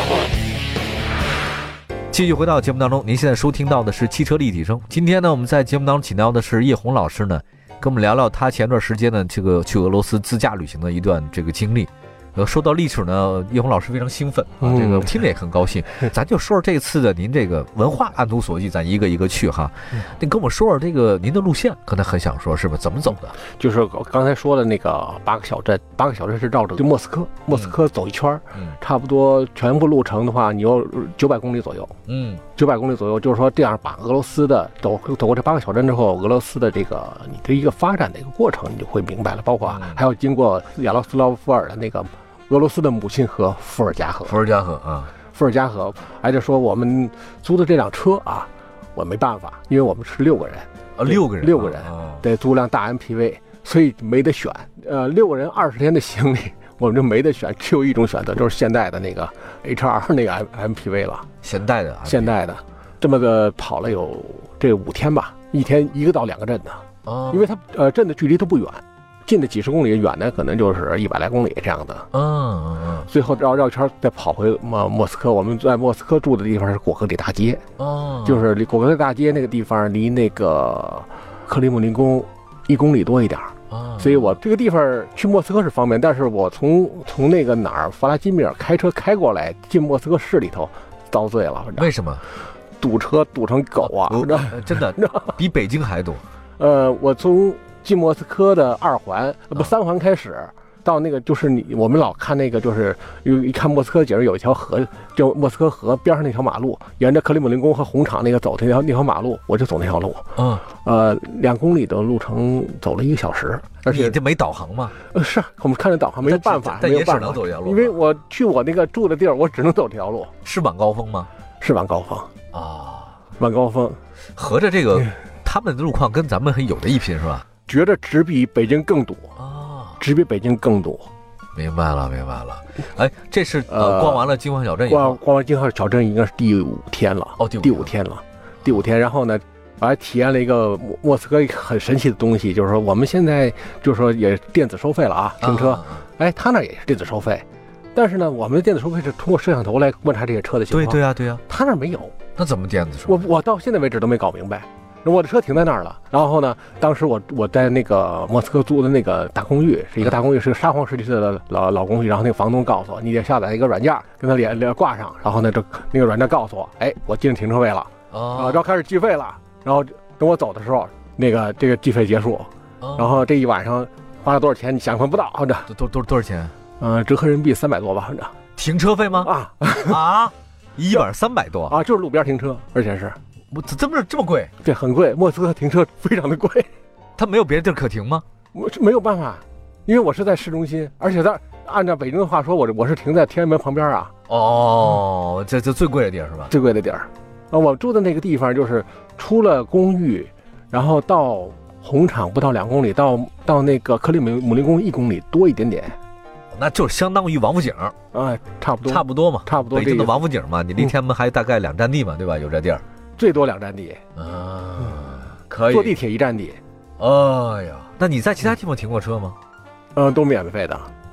继续回到节目当中，您现在收听到的是汽车立体声。今天呢，我们在节目当中请到的是叶红老师呢，跟我们聊聊他前段时间呢这个去俄罗斯自驾旅行的一段这个经历。呃，说到历史呢，叶红老师非常兴奋啊，这个嗯听着也很高兴。咱就说说这次的您这个文化按图索骥，咱一个一个去哈。嗯您跟我们说说这个您的路线，刚才很想说是吧？怎么走的？就是我刚才说的那个八个小镇，八个小镇是绕着就莫斯科，莫斯科走一圈儿，嗯差不多全部路程的话，你要九百公里左右。嗯九百公里左右，就是说这样把俄罗斯的走走过这八个小镇之后，俄罗斯的这个你的一个发展的一个过程，你就会明白了。包括啊嗯还要经过亚罗斯拉夫福尔的那个俄罗斯的母亲河伏尔加河，伏尔加河啊，伏尔加河。而且说我们租的这辆车啊，我没办法，因为我们是六个人，啊六个人啊，六个人啊得租辆大 MPV，所以没得选。呃，六个人二十天的行李， 我们就没得选，只有一种选择，就是现在的那个 HR 那个 M MPV 了。现代的啊，现代的，这么个跑了有这五天吧，一天一个到两个镇呢，啊，因为它呃镇的距离都不远，近的几十公里，远的可能就是一百来公里这样的。嗯嗯嗯。最后绕绕圈儿再跑回莫莫斯科，我们在莫斯科住的地方是果戈里大街，哦，就是离果戈里大街那个地方离那个克里姆林宫一公里多一点儿。啊，所以我这个地方去莫斯科是方便，但是我从从那个哪儿弗拉基米尔开车开过来进莫斯科市里头，遭罪了，反正为什么堵车堵成狗啊！我你知道吗呃真 的比北京还堵？呃，我从进莫斯科的二环呃啊不三环开始，到那个就是你我们老看那个就是有一看莫斯科景儿有一条河，就莫斯科河边上那条马路，沿着克里姆林宫和红场那个走那条那条马路，我就走那条路，嗯，呃，两公里的路程走了一个小时，而你且这没导航吗？呃是 我们看着导航没有但办法，但没有也只办能法，走这条路，因为我去我那个住的地儿，我只能走这条路，是晚高峰吗？是晚高峰，啊，晚高峰。合着这个嗯他们的路况跟咱们还有的一拼是吧？觉得只比北京更堵，啊，只比北京更堵。明白了，明白了。哎，这是呃呃逛完了金黄小镇以逛后，啊逛完金号小镇应该是第五天了，哎哦，第第五天了，第五天。然后呢，我还体验了一个莫莫斯科一个很神奇的东西，就是说我们现在就是说也电子收费了啊，停车。啊啊啊哎，他那儿也是电子收费，但是呢，我们的电子收费是通过摄像头来观察这些车的情对况。对啊对啊，他那儿没有，那怎么电子我说？我到现在为止都没搞明白。我的车停在那儿了，然后呢，当时我我在那个莫斯科租的那个大公寓，是一个大公寓，是个沙皇时期的老老公寓。然后那个房东告诉我，你得下载一个软件，跟他连连挂上，然后呢，这那个软件告诉我，哎，我进停车位了，啊，啊然后开始计费了。然后等我走的时候，那个这个计费结束，然哦后这一晚上花了多少钱，你想象不到，这多多多多少钱？嗯，折合人民币三百多吧，这停车费吗？啊啊，一晚三百多，啊，就是路边停车，而且是我这么这么贵？这很贵，莫斯科停车非常的贵。他没有别的地儿可停吗？我这没有办法，因为我是在市中心，而且在按照北京的话说，我这我是停在天安门旁边啊，哦，这这最贵的地儿是吧？最贵的地儿。啊，我住的那个地方就是出了公寓，然后到红场不到两公里，到到那个克里姆姆林宫一公里多一点点，那就是相当于王府井，啊，差不多，差不多嘛。差不多北这京的个王府井嘛，你离嗯天安门还大概两站地嘛，对吧？有这地儿最多两站地，啊，可以。坐地铁一站地，哎呀，那你在其他地方停过车吗？嗯、都免费的